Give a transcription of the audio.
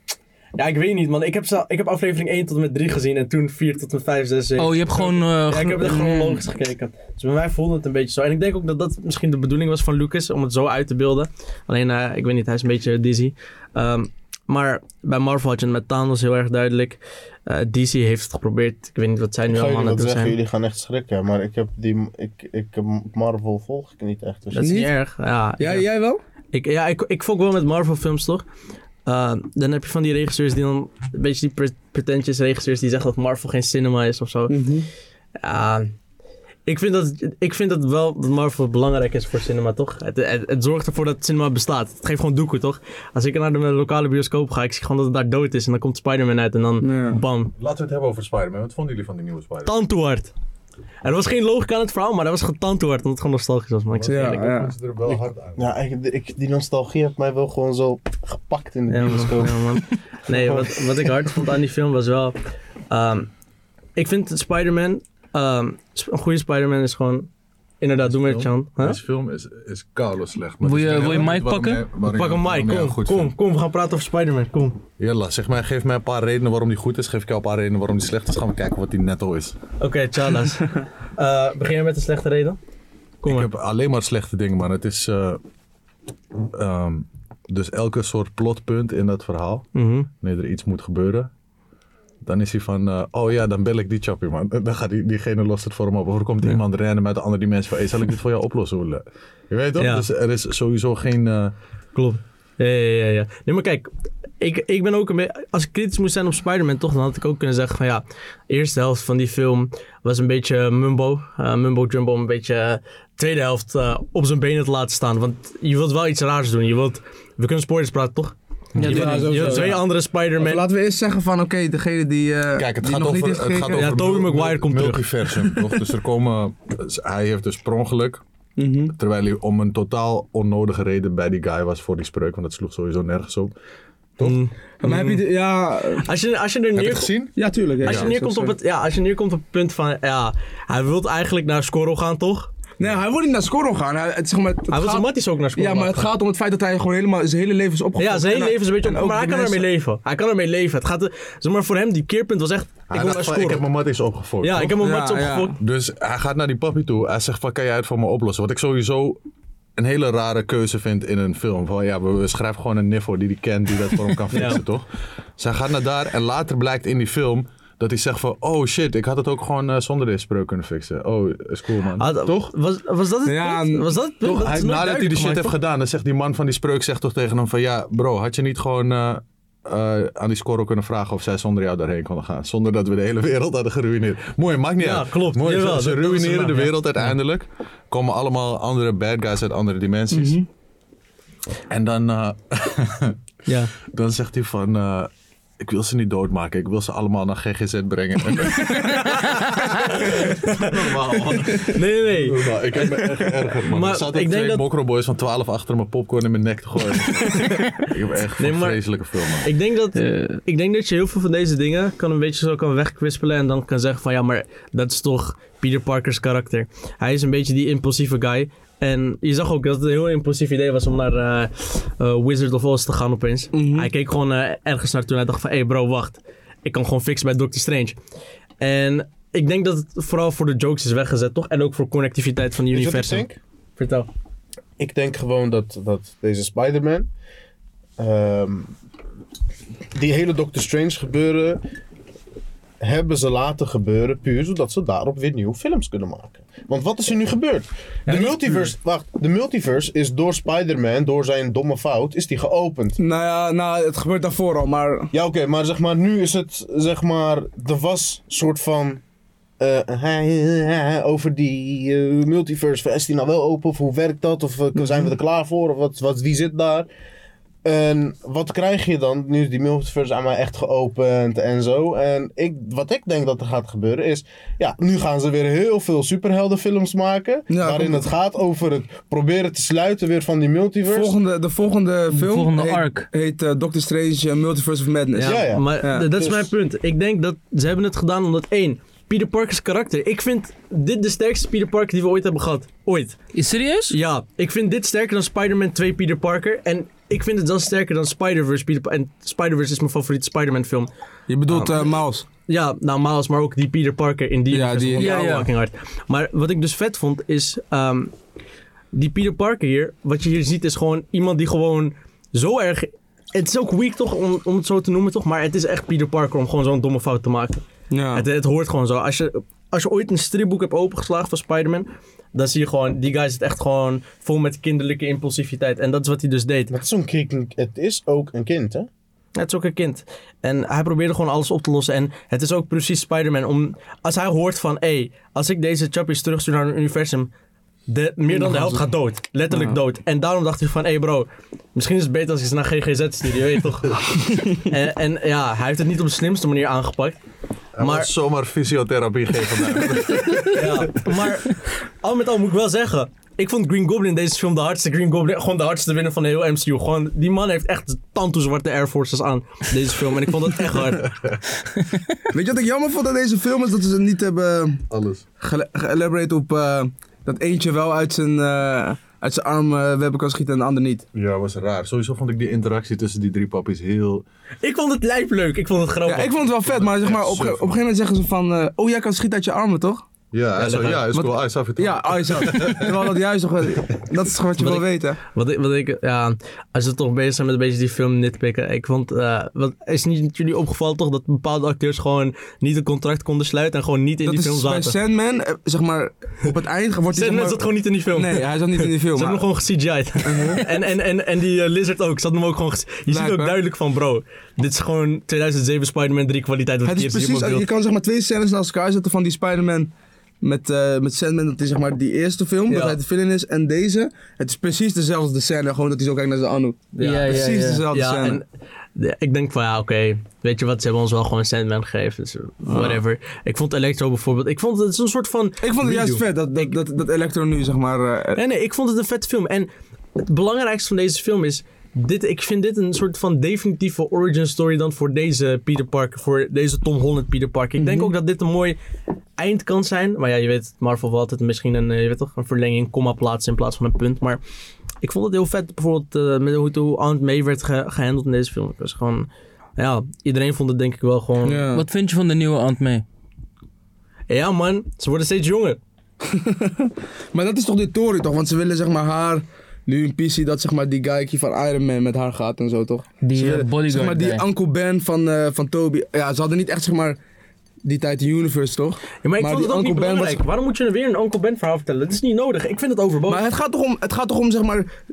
Ja, ik weet niet, man. Ik heb, zo- ik heb aflevering 1 tot en met 3 gezien en toen 4 tot en met 5, 6, 7. Oh, je hebt gewoon. eh, ja, ik heb er geno- gewoon logisch gekeken. Dus bij mij voelde het een beetje zo. En ik denk ook dat dat misschien de bedoeling was van Lucas, om het zo uit te beelden. Alleen, eh, ik weet niet, hij is een beetje dizzy. Ehm, maar bij Marvel had je het met Thanos heel erg duidelijk. Eh, DC heeft het geprobeerd. Ik weet niet wat zij Ik nu ga allemaal jullie aan wat het doen zeggen, zijn. jullie gaan echt schrikken. Maar ik heb die. Ik, ik, Marvel volg ik niet echt. Dus Dat is niet Niet? erg. Ja, Ja, jij wel? Ik, ja, ik, ik fok wel met Marvel films, toch? Uh, dan heb je van die regisseurs die dan... Een beetje die pre- pretentious regisseurs die zeggen dat Marvel geen cinema is of zo. Mhm. Ja, ik vind dat, ik vind dat wel dat Marvel belangrijk is voor cinema, toch? Het, het, het zorgt ervoor dat cinema bestaat. Het geeft gewoon doeken, toch? Als ik naar de lokale bioscoop ga, ik zie gewoon dat het daar dood is. En dan komt Spider-Man uit en dan... Ja. Bam. Laten we het hebben over Spider-Man. Wat vonden jullie van die nieuwe Spider-Man? Tandtoord. Er was geen logica aan het verhaal, maar dat was getandtoord. Omdat het gewoon nostalgisch was, man. Ik zeg Ja, eerlijk. Ik ja. vond ze er wel hard aan. Ja, ik, ik- die nostalgie heeft mij wel gewoon zo gepakt in de Ja, man. bioscoop. Ja, man. Oh. Nee, wat, wat ik hard vond aan die film was wel. ehm, ik vind Spider-Man. ehm, sp- een goede Spider-Man is gewoon. Inderdaad, doe maar het, Chan. Huh? Deze film is, is koude slecht. maar Wil het is je- niet wil je waarom- mic waarom pakken? hij- waarom Pak hij- hem waarom hij Mike. hem Kom, goed kom, vindt. kom, we gaan praten over Spider-Man. Kom. Jella, zeg maar, geef mij een paar redenen waarom die goed is. Geef ik jou een paar redenen waarom die slecht is. Gaan we kijken wat die netto is. Oké, Chalas. Eh, begin jij met een slechte reden? Kom Ik maar. heb alleen maar slechte dingen, man. Het is. eh, ehm, dus elke soort plotpunt in dat verhaal. Mhm. Wanneer er iets moet gebeuren. Dan is hij van, eh, oh ja, dan bel ik die chappie man. Dan gaat die, diegene lost het voor hem op. Of er komt iemand rennen met de andere dimensie van, hey, zal ik dit voor jou oplossen? Oele? Je weet toch? Ja. Dus er is sowieso geen... eh, Klopt. Ja, ja, ja, ja. Nee, maar kijk, ik, ik ben ook een beetje... Als ik kritisch moest zijn op Spider-Man, toch, dan had ik ook kunnen zeggen van ja... De eerste helft van die film was een beetje mumbo. eh, mumbo jumbo, een beetje... eh, tweede helft eh, op zijn benen te laten staan. Want je wilt wel iets raars doen. Je wilt... We kunnen spoilers praten, toch? Ja, Je dat- Ja, wilt, sowieso, je wilt ja. twee andere Of Spider-Man... laten we eerst zeggen van, oké, degene die, eh Kijk, het die gaat nog over, niet heeft het gaat gekeken. over Ja, Tobey mul- Maguire komt terug. multiversum, toch? Dus er komen, hij heeft dus per ongeluk, Mhm. terwijl hij om een totaal onnodige reden bij die guy was voor die spreuk, want dat sloeg sowieso nergens op. Mm. Maar heb je, de- ja, eh, Als je, als je er Heb je neer... het gezien? ja, tuurlijk. Ja, Als je, ja, neerkomt zo- op het, ja, als je neerkomt op het punt van, ja, hij wil eigenlijk naar Scorro gaan, toch? Nee, hij wil niet naar Scorro gaan. Hij, het, zeg maar, het Hij wil zijn gaat- matties ook naar Scorro Ja, maar het gaat om het feit dat hij gewoon helemaal zijn hele leven is opgevoed. Ja, zijn hele En hij- leven is een beetje... en op- ook Maar hij de kan ermee mensen- leven. Hij kan ermee leven. Het gaat... Zeg maar, voor hem, die keerpunt was echt... Hij ik wil naar dacht van, ik heb scoren. mijn matties opgefokt. Ja, toch? ik heb mijn Ja, mats ja. opgefokt. Dus hij gaat naar die papi toe. Hij zegt van, kan jij het voor me oplossen? Wat ik sowieso een hele rare keuze vind in een film. Van ja, we, we schrijven gewoon een niffo die die kent, die dat voor hem kan fixen, Ja. toch? Dus hij gaat naar daar en later blijkt in die film dat hij zegt van, oh shit, ik had het ook gewoon eh, zonder deze spreuk kunnen fixen. Oh, is cool man. Ah, dat- toch? Was, was dat het Ja, punt? Was dat het punt? Toch, Dat is hij, nadat hij nooit die duidelijk shit heeft gemaakt, gedaan, dan zegt die man van die spreuk zegt toch tegen hem van ja, bro, had je niet gewoon eh, eh, aan die scorer kunnen vragen of zij zonder jou daarheen konden gaan? Zonder dat we de hele wereld hadden geruineerd. Mooi, maakt niet Ja, uit. klopt. Mooi, Jawel, ze, ze dat- dat is ruïneren waar, de ja. wereld uiteindelijk. Komen allemaal andere bad guys uit andere dimensies. Mhm. En dan, eh, toch? Ja. dan zegt hij van... eh, ik wil ze niet doodmaken. Ik wil ze allemaal naar GGZ brengen. Normaal, man. Nee, nee, nee. Normaal, ik heb me echt erger, man. Maar er zaten ik denk twee dat- mokroboys van 12 achter mijn popcorn in mijn nek te gooien. ik heb echt Nee, een maar- vreselijke film, man. Ik denk, dat, Eh. ik denk dat je heel veel van deze dingen kan een beetje zo kan wegkwispelen en dan kan zeggen van ja, maar dat is toch Peter Parker's karakter. Hij is een beetje die impulsieve guy. En je zag ook dat het een heel impulsief idee was om naar eh, eh, Wizard of Oz te gaan opeens. Hij keek gewoon eh, ergens naartoe en hij dacht van hé hey bro, wacht. Ik kan gewoon fixen bij Doctor Strange. En ik denk dat het vooral voor de jokes is weggezet, toch? En ook voor connectiviteit van het Weet je wat ik universum. denk? Vertel. Ik denk gewoon dat, dat deze Spider-Man. ehm, die hele Doctor Strange gebeuren. hebben ze laten gebeuren puur zodat ze daarop weer nieuwe films kunnen maken. Want wat is er nu gebeurd? De multiverse. Wacht, de multiverse is door Spider-Man, door zijn domme fout, is die geopend. Nou ja, nou, het gebeurt daarvoor al, maar... Ja, oké, maar zeg maar, nu is het, zeg maar, er was soort van. eh, over die eh, multiverse. Van, Is die nou wel open? Of hoe werkt dat? Of eh, Mhm. zijn we er klaar voor? Of wat, wat, wie zit daar? En wat krijg je dan? Nu is die multiverse aan mij echt geopend en zo. En ik, wat ik denk dat er gaat gebeuren is. Ja, nu gaan ze weer heel veel superheldenfilms maken. Ja, waarin klopt. het gaat over het proberen te sluiten weer van die multiverse. Volgende, de volgende film volgende heet, arc. heet eh, Doctor Strange eh, Multiverse of Madness. Ja, Ja, ja. maar Ja. d- dat is Dus- mijn punt. Ik denk dat ze hebben het gedaan omdat één, Peter Parker's karakter. Ik vind dit de sterkste Peter Parker die we ooit hebben gehad. Ooit. Is serieus? Ja, ik vind dit sterker dan Spider-Man 2 Peter Parker. En ik vind het dan sterker dan Spider-Verse Peter Pa- En Spider-Verse is mijn favoriete Spider-Man film. Je bedoelt eh Miles. Ja, nou Miles, maar ook die Peter Parker in die Ja, universum die- vond ik ja, ook ja. fucking hard. Maar wat ik dus vet vond is... ehm, die Peter Parker hier, wat je hier ziet is gewoon iemand die gewoon zo erg... Het is ook weak toch, om, om het zo te noemen toch? Maar het is echt Peter Parker om gewoon zo'n domme fout te maken. Ja. Het, het hoort gewoon zo. Als je, als je ooit een stripboek hebt opengeslagen van Spider-Man... dan zie je gewoon, die guy zit echt gewoon vol met kinderlijke impulsiviteit. En dat is wat hij dus deed. Maar het is, zo'n kind- het is ook een kind, hè? Het is ook een kind. En hij probeerde gewoon alles op te lossen. En het is ook precies Spider-Man. Om, als hij hoort van, hé, als ik deze chappies terugstuur naar een universum... De, meer dan de helft gaat dood. Letterlijk dood. En daarom dacht hij van, hé bro, misschien is het beter als ik ze naar GGZ stuur, je weet toch. en, en ja, hij heeft het niet op de slimste manier aangepakt. Hij maar- maar... zomaar fysiotherapie geven. daar. Ja, maar al met al moet ik wel zeggen. Ik vond Green Goblin in deze film de hardste Green Goblin. Gewoon de hardste winnaar van de hele MCU. Gewoon, die man heeft echt tantoezwarte Air Forces aan. Deze film. En ik vond dat echt hard. Weet je wat ik jammer vond aan deze film? Is dat ze niet hebben Alles. gele- geëlaborate op eh, dat eentje wel uit zijn, eh, uit zijn arm eh, webben kan schieten en de ander niet. Ja, was raar. Sowieso vond ik die interactie tussen die drie pappies heel... Ik vond het lijp leuk. Ik vond het grappig. Ja, ik vond het wel vet, maar, zeg maar op, op een gegeven moment zeggen ze van... eh, oh, jij kan schieten uit je armen, toch? Ja, hij leg zo, uit. ja, is Wat- cool. Ah, is af en toe. Ja, ISO. Terwijl dat juist nog... Dat is gewoon wat je Wat wil ik- weten. Wat ik, wat ik, ja, als we toch bezig zijn met een beetje die film nitpikken. Ik vond, eh, wat, is niet jullie opgevallen toch dat bepaalde acteurs gewoon niet een contract konden sluiten en gewoon niet in Dat die film is bij zaten? Sandman, eh, zeg maar, op het eind wordt hij... zeg Sandman maar- zat gewoon niet in die film. Nee, hij zat niet in die film. Ze hebben maar- Uh-huh. hem gewoon ge-CGI'd. en, en, en, en die eh, Lizard ook. Ze hadden hem ook gewoon ge- Je ziet ook Blijkbaar. duidelijk van, bro, dit is gewoon 2007 Spider-Man 3 kwaliteit. Wat Het ik hier is zie op precies, mijn je beeld. kan zeg maar twee scènes naast elkaar zetten van die Spider-Man met, eh, met Sandman. Dat is zeg maar die eerste film, dat Ja. hij de villain is. En deze, het is precies dezelfde scène, gewoon dat hij zo kijkt naar zijn Anu. Ja, ja, precies dezelfde Ja, scène. en de- ik denk van, ja, oké, weet je wat, ze hebben ons wel gewoon Sandman gegeven, dus Ah. whatever. Ik vond Electro bijvoorbeeld, ik vond het, het is een soort van... Ik vond het juist redo. vet dat, dat, dat, dat Electro nu zeg maar... eh, Nee, nee, ik vond het een vette film. En het belangrijkste van deze film is... Dit, ik vind dit een soort van definitieve origin story dan voor deze Peter Parker. Voor deze Tom Holland Peter Parker. Ik denk Mhm. ook dat dit een mooi eind kan zijn. Maar ja, je weet, Marvel wil altijd misschien een, eh, je weet toch, een verlenging, comma plaatsen in plaats van een punt. Maar ik vond het heel vet bijvoorbeeld eh, met hoe, hoe Aunt May werd ge- gehandeld in deze film. Het was gewoon... Ja, iedereen vond het denk ik wel gewoon... Ja, ja. Wat vind je van de nieuwe Ant May? man, ze worden steeds jonger. Maar dat is toch die Tory toch? Want ze willen zeg maar haar... Nu een PC dat zeg maar die guy van Iron Man met haar gaat en zo toch? Die Ze eh, willen- bodyguard. Zeg maar die guy. Uncle Ben van, eh, van Toby. Ja, ze hadden niet echt zeg maar die tijd de universe toch? Ja, maar ik Maar vond die het ook niet Uncle Ben was- belangrijk. Waarom moet je er weer een Uncle Ben verhaal vertellen? Dat is niet nodig. Ik vind het overbodig. Maar het gaat toch om, het gaat toch om zeg maar,